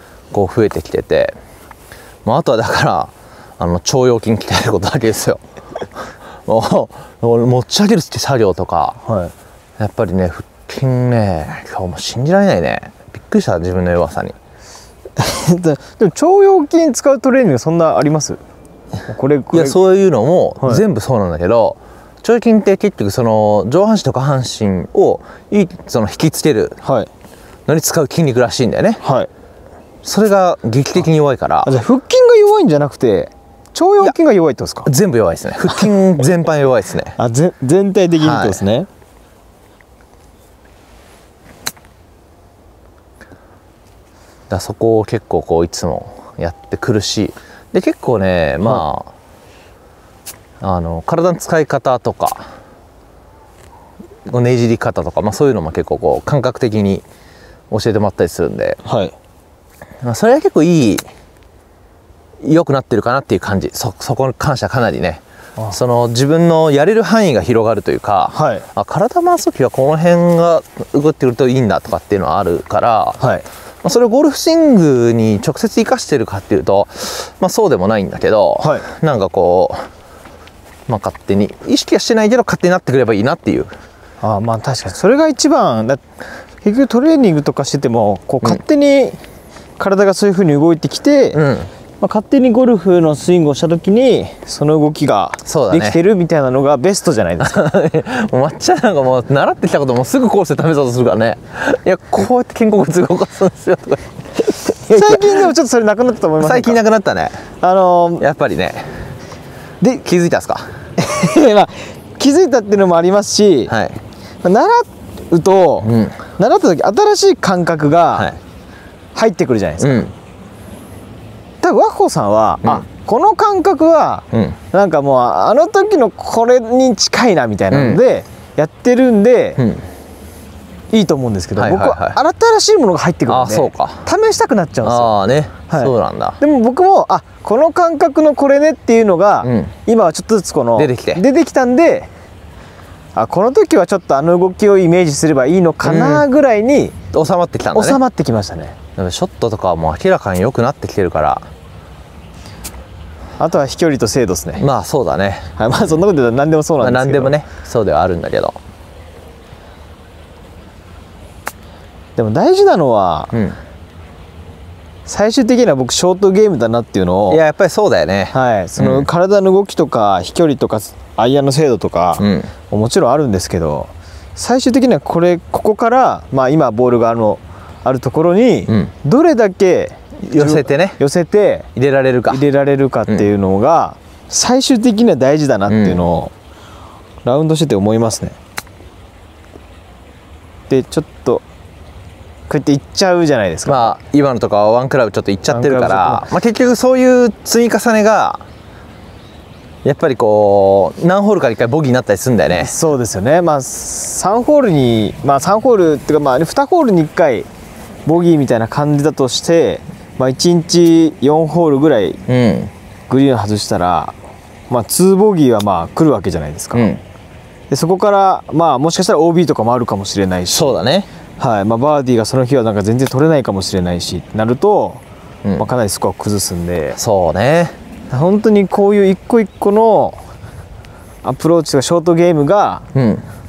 こう増えてきてて、まあ、あとはだからあの腸腰筋鍛えることだけですよ持ち上げるって作業とか。はい。やっぱりね腹筋ね今日も信じられないね。びっくりした自分の弱さに。ででも腸腰筋使うトレーニングそんなあります？これいやそういうのもはい。全部そうなんだけど、腸腰筋って結局その上半身と下半身をいいその引きつけるはい。のに使う筋肉らしいんだよね。はい。それが劇的に弱いから。あじゃあ腹筋が弱いんじゃなくて腸腰筋が弱いってことですか？全部弱いですね。腹筋全般弱いですね。あぜ全体的にってですね、だからそこを結構こういつもやって苦し。いで結構ねまあ、あの体の使い方とかねじり方とか、まあ、そういうのも結構こう感覚的に教えてもらったりするんで、はい。まあ、それは結構いい良くなってるかなっていう感じ。そそこに関してはかなりね。あその自分のやれる範囲が広がるというか、はい。あ体回す時はこの辺が動いてくるといいんだとかっていうのはあるから、はい。まあ、それをゴルフスイングに直接生かしてるかっていうと、まあ、そうでもないんだけど、はい。なんかこう、まあ、勝手に意識はしてないけど勝手になってくればいいなっていう。あまあ確かに。それが一番だ結局トレーニングとかしててもこう勝手に体がそういうふうに動いてきて、うんまあ、勝手にゴルフのスイングをした時にその動きができてるみたいなのがベストじゃないですか。もう抹茶なんかもう習ってきたこともすぐコースで試そうとするからね。いやこうやって肩甲骨動かすんですよとか。最近でもちょっとそれなくなったと思います最近なくなったね。あのやっぱりね。で気づいたんすか？まあ気づいたっていうのもありますし、はい。まあ習うと、うん。習った時新しい感覚がはい。入ってくるじゃないですか、うん多分和光さんは、うん。あこの感覚はうん。なんかもうあの時のこれに近いなみたいなので、やってるんで、うん。いいと思うんですけど、はいはいはい。僕は新しいものが入ってくるんであそうか。試したくなっちゃうんですよ。ああね、はい。そうなんだ。でも僕もあこの感覚のこれねっていうのが、うん。今はちょっとずつこの出てきて。出てきたんであこの時はちょっとあの動きをイメージすればいいのかなぐらいに収まってきたんだね。収まってきましたね。ショットとかはもう明らかに良くなってきてるからあとは飛距離と精度ですね、まあそうだね。はい、まあそんなこと言ったら何でもそうまなんですけど、あ何でもねそうではあるんだけど。でも大事なのはうん。最終的には僕ショートゲームだなっていうのをいややっぱりそうだよね。はい、その体の動きとか飛距離とかアイアンの精度とかうん。もちろんあるんですけど最終的にはこれここから、まあ、今ボールがあのあるところにうん。どれだけ寄せてね。寄せて入れられるか。入れられるかっていうのが最終的には大事だなっていうのをラウンドしてて思いますね。でちょっとこうやっていっちゃうじゃないですか。まあ今のとかはワンクラブちょっといっちゃってるから、まあ、結局そういう積み重ねがやっぱりこう何ホールかに1回ボギーになったりするんだよね。そうですよね、まあ、3ホールに、まあ、3ホールっていうか、まあ、2ホールに1回ボギーみたいな感じだとして、まあ、1日4ホールぐらいうん。グリーン外したら、まあ、2ボギーはまあ来るわけじゃないですか、うん。でそこから、まあ、もしかしたら OB とかもあるかもしれないし、そうだね。はい。まあ、バーディーがその日はなんか全然取れないかもしれないしなると、うん。まあ、かなりスコアを崩すんで。そうね。本当にこういう一個一個のアプローチとかショートゲームがうん。